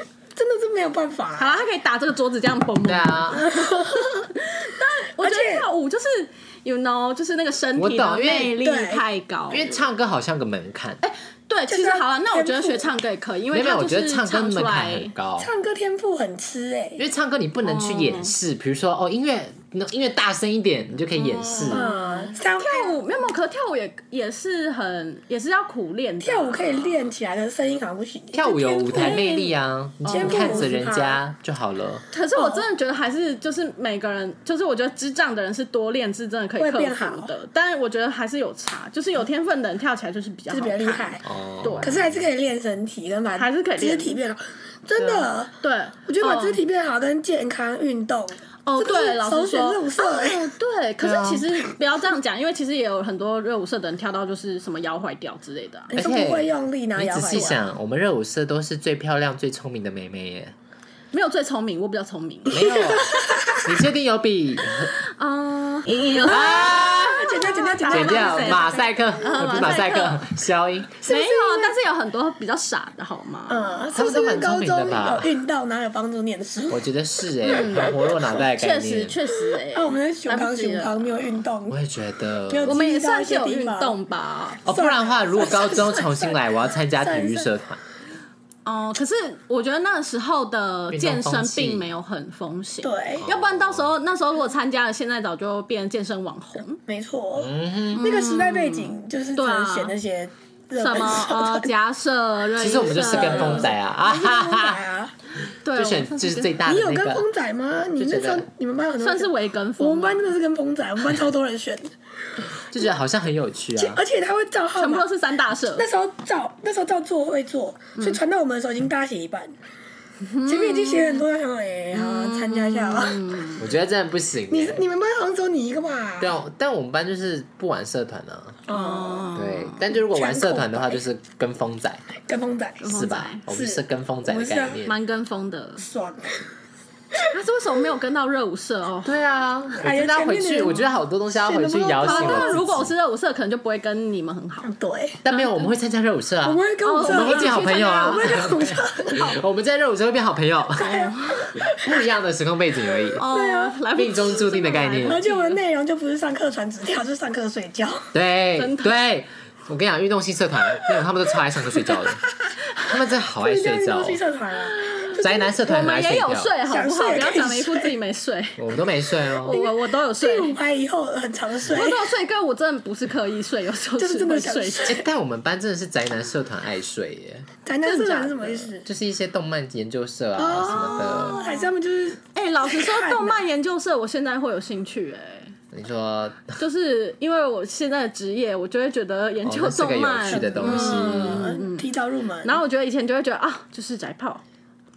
真的是没有办法、好了，他可以打这个桌子这样嘣嘣。对啊，我觉而且得跳舞就是，you know，就是那个身我体懂的因为魅力对太高。因为唱歌好像个门槛，对，其实就是好了，那我觉得天赋学唱歌也可以，因没有为没有，他我哎就觉得是唱歌出门槛来很。高。唱歌天赋很吃哎、因为唱歌你不能去掩饰，比如说哦，音乐那音乐大声一点，你就可以掩饰。嗯，跳跳舞没有，没有可是跳舞也也是很也是要苦练的。跳舞可以练起来，可是声音好像不行。跳舞有舞台魅力啊，你天赋看着人家就好了。可是我真的觉得还是就是每个人，就是我觉得智障的人是多练是真的可以会克变服好的，但是我觉得还是有差，就是有天分的人跳起来就是比较就好是比较厉看，害。哦，对可是还是可以练身体，跟把还是可以肢练体变好，真的。对，我觉得把哦肢体变好跟健康运动，哦，这个是对，老首师选说，热舞社哎哦，对，可对啊是其实不要这样讲，因为其实也有很多热舞社的人跳到就是什么腰坏掉之类的啊、你说不会用力，然后你摇仔摆细摇。想，我们热舞社都是最漂亮、最聪明的妹妹耶。没有最聪明，我比较聪明没有，你确定有比啊，啊？剪掉，剪掉，剪掉，剪掉谁马赛克，呃不是马赛克，消音。没有，啊但是有很多比较傻的好吗？嗯，是不是因为高他们都蛮聪明中的吧有运动，然后有帮助念书？ 我觉得是哎，很活络脑袋的概确实念。确实哎、啊，我们的熊来康不及熊了康没有运动我，也觉得没有我们也注意到算一是些有地运方动吧。哦，不然的话，如果高中重新来，我要参加体育社团。哦、可是我觉得那时候的健身并没有很风险，对，要不然到时候那时候如果参加了，现在早就变健身网红，没错，那个时代背景就是只能选那些热什门么呃 小众假设，热其实我们就是跟风仔啊，啊哈风仔哈，啊。对，就我选们就是最大你的有那跟个。风仔吗？你就觉那时候得你们班很多人算是围跟风啊，我们班真的是跟风仔，我们班超多人选，就觉得好像很有趣啊。而且他会照号全部码都。是三大社那。时候照那时候照做会做，嗯所以传到我们的时候已经大家写一半，前面已经写很多人想说哎，好参加一下啊。我觉得真的不行你欸。你们班好像只有你一个吧？嗯对啊，但我们班就是不玩社团呢。哦，嗯对，但就如果玩社团的话，全口就白是跟风仔，跟风仔风是吧仔？我们是是跟风仔的我是概啊念。蛮跟风的，爽，他是为什么没有跟到热舞社哦？对啊，我哎呀真的要回前面的去，人我觉得好多东西要回去显得不摇够醒好高我那自己如果我是热舞社，可能就不会跟你们很好。对，但没有，我们会参加热舞社啊我，们会跟我哦们我们会社变好朋友啊我，们会跟我们社我们在热舞社会变好朋友， 不一样的时空背景而已，哦，对啊来不及命中注定的概念而。且我的内容就不是上课传纸条，就是上课睡觉。对真的对，我跟你讲，运动性社团，那种他们都超爱上课睡觉的，他们真的好爱睡觉东哦，西社团啊，宅男社我团很爱们睡也有觉，睡，啊好不好？想睡不也可要以讲了一副自己没睡。我们都没睡哦我。我我都有睡 第，五排以后很常睡我，都有睡，哥，我真的不是刻意睡，有时候就是真会的想睡。 哎、但我们班真的是宅男社团爱睡耶，宅男社团是什么意思？就是一些动漫研究社啊什么的。哦，还是他们就是哎，老实说看，啊动漫研究社我现在会有兴趣哎。你说就是因为我现在的职业，我就会觉得研哦究那是个动漫，有趣的东西嗯提早入门，然后我觉得以前就会觉得啊，就是宅炮，